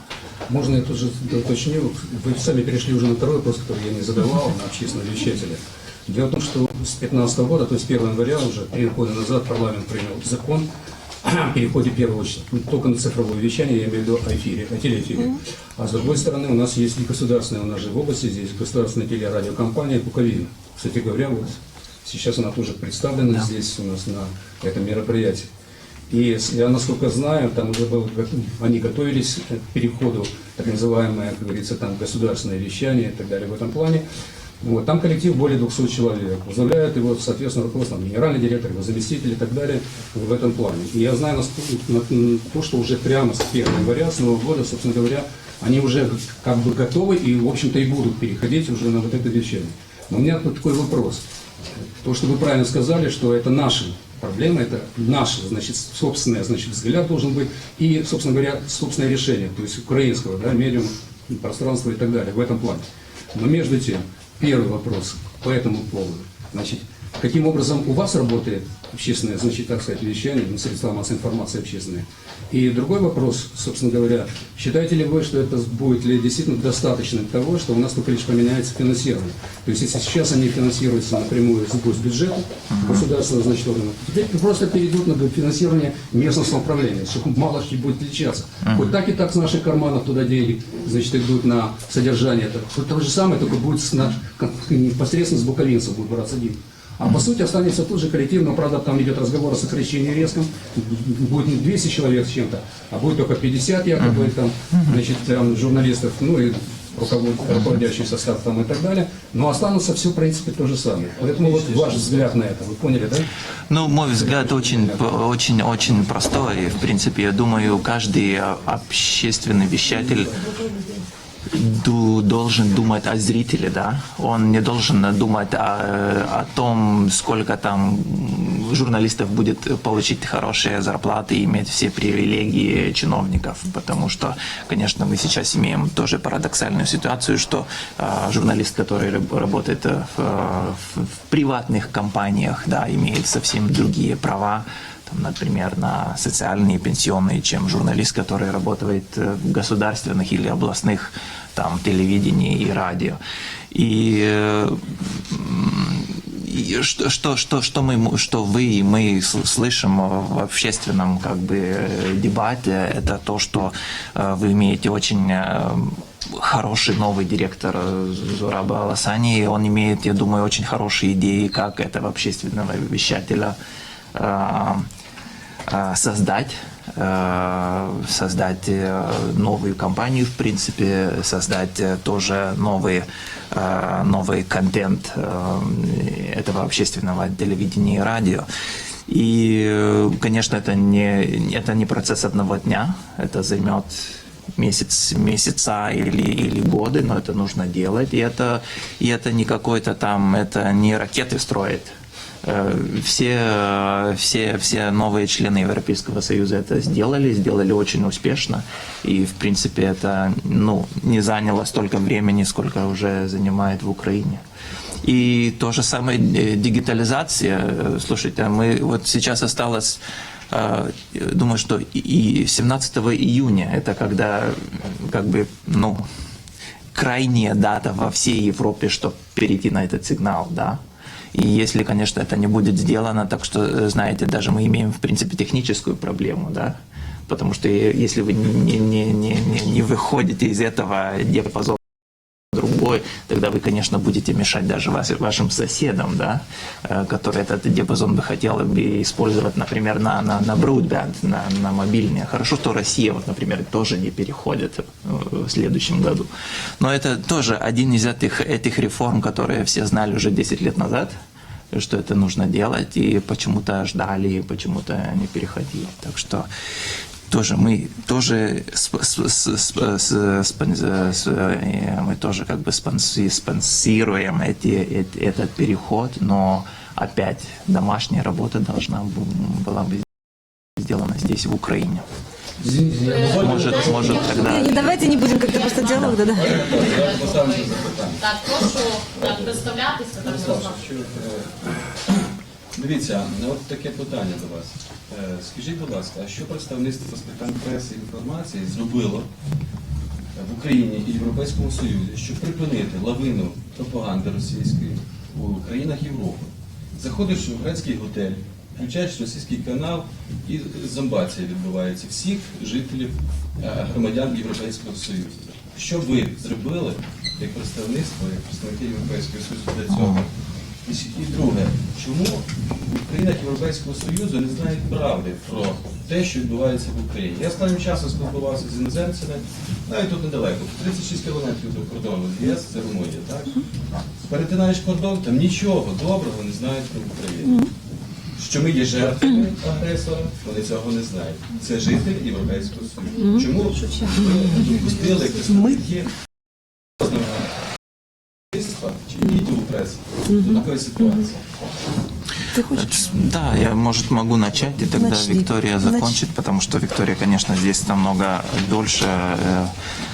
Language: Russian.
Можно я тоже уточню? Вы сами перешли уже на второй вопрос, который я не задавал, на общественного вещателя. Дело в том, что с 2015 года, то есть 1 января уже, три года назад парламент принял закон о переходе первого ну, только на цифровое вещание, я имею в виду о эфире, о телеэфире. А с другой стороны, у нас есть и государственная, у нас же в области здесь государственная телерадиокомпания Буковина. Кстати говоря, вот сейчас она тоже представлена здесь у нас на этом мероприятии. И я, насколько знаю, там уже был, они готовились к переходу, так называемое, как говорится, там государственное вещание и так далее в этом плане. Вот, там коллектив более 200 человек. Возглавляет его, соответственно, руководство, там, генеральный директор, его заместитель и так далее в этом плане. И я знаю то, что уже прямо с 1 января, с Нового года, собственно говоря, они уже как бы готовы и, в общем-то, и будут переходить уже на вот это вещание. Но у меня тут такой вопрос. То, что вы правильно сказали, что это наши проблемы, это наш, значит, собственный, значит, взгляд должен быть и, собственно говоря, собственное решение, то есть украинского, да, медиума, пространства и так далее в этом плане. Но между тем, первый вопрос по этому поводу. Значит, каким образом у вас работает общественное, значит, так сказать, вещание, ну, средства массовой информации общественные? И другой вопрос, собственно говоря, считаете ли вы, что это будет ли действительно достаточно того, что у нас только лишь поменяется финансирование? То есть, если сейчас они финансируются напрямую из госбюджета, государственного, значит, органа, теперь просто перейдут на финансирование местного самоуправления, что мало что будет отличаться. Вот так и так с наших карманов туда деньги, значит, идут на содержание. То же самое, только будет с наш- непосредственно с буковинцев будет браться деньги. А по сути останется тот же коллектив, но правда там идет разговор о сокращении резком. Будет не 200 человек с чем-то, а будет только 50 якобы там, значит, там, журналистов, ну и руковод- руководящий состав там и так далее. Но останутся все, в принципе, то же самое. Поэтому вот ваш взгляд на это, вы поняли, да? Ну, мой взгляд очень, очень, очень простой. В принципе, я думаю, каждый общественный вещатель должен думать о зрителе, да. Он не должен думать о, о том, сколько там журналистов будет получить хорошие зарплаты и иметь все привилегии чиновников, потому что, конечно, мы сейчас имеем тоже парадоксальную ситуацию, что а, журналист, который раб- работает э, в, в- в приватных компаниях, да, имеет совсем другие права, например, на социальные, пенсионные, чем журналист, который работает э, в государственных или областных там, телевидении и радио. И, э, и что, что, что, что, мы, что вы и мы слышим в общественном как бы, э, дебате, это то, что э, вы имеете очень хороший новый директор Зураба Аласани, он имеет, я думаю, очень хорошие идеи, как этого общественного вещателя создать, создать э, новую компанию, в принципе, создать э, тоже новый, э, новый контент э, этого общественного телевидения и радио. И, э, конечно, это не, это не процесс одного дня, это займет месяц, месяца или, или годы, но это нужно делать. И это, и это не какой-то там, это не ракеты строить. Э, Все, э, все, все новые члены Европейского Союза это сделали, сделали очень успешно. И, в принципе, это ну, не заняло столько времени, сколько уже занимает в Украине. И то же самое э, дигитализация. Слушайте, мы вот сейчас осталось думаю, что и 17 июня, это когда как бы, ну, крайняя дата во всей Европе, чтобы перейти на этот сигнал, да. И если, конечно, это не будет сделано, так что, э, знаете, даже мы имеем, в принципе, техническую проблему, да, потому что э, если вы не, не, не, не, не выходите из этого диапазона другой, тогда вы, конечно, будете мешать даже вас, вашим соседам, да, э, которые этот диапазон бы хотел бы использовать, например, на, на, на broadband, на, на мобильные. Хорошо, что Россия, вот, например, тоже не переходит э, в следующем году. Но это тоже один из этих, этих реформ, которые все знали уже 10 лет назад, что это нужно делать, и почему-то ждали, и почему-то не переходили. Так что тоже мы тоже сп- спон- мы тоже как бы спонси- спонсируем эти, эти- этот переход, но опять домашняя работа должна была быть сделана здесь в Украине. Может, может тогда И давайте не будем как-то просто диалог, да, да. Так, прошу так, представлятися. Дивіться, от таке питання до вас. Е, Скажіть, будь ласка, а що представництво з питань преси і інформації зробило в Україні і Європейському Союзі, щоб припинити лавину пропаганди російської у країнах Європи? Заходиш в грецький готель, включаєш російський канал і зомбація відбувається всіх жителів е, громадян Європейського Союзу. Що ви зробили як представництво, як представники Європейського Союзу для цього? І друге, чому в країнах Європейського Союзу не знають правди про те, що відбувається в Україні? Я останнім часом спілкувався з іноземцями, навіть тут недалеко, 36 кілометрів до кордону з ЄС, це Румунія, так? Перетинаєш кордон, там нічого доброго не знають про Україну. Що ми є жертвами агресора, вони цього не знають. Це жителі Європейського Союзу. Чому ви допустили правительства в течение пресс. Угу. Такая ситуация. Э, да, я, может, могу начать, и тогда Начни. Виктория закончит, Начни. потому что Виктория, конечно, здесь намного дольше э,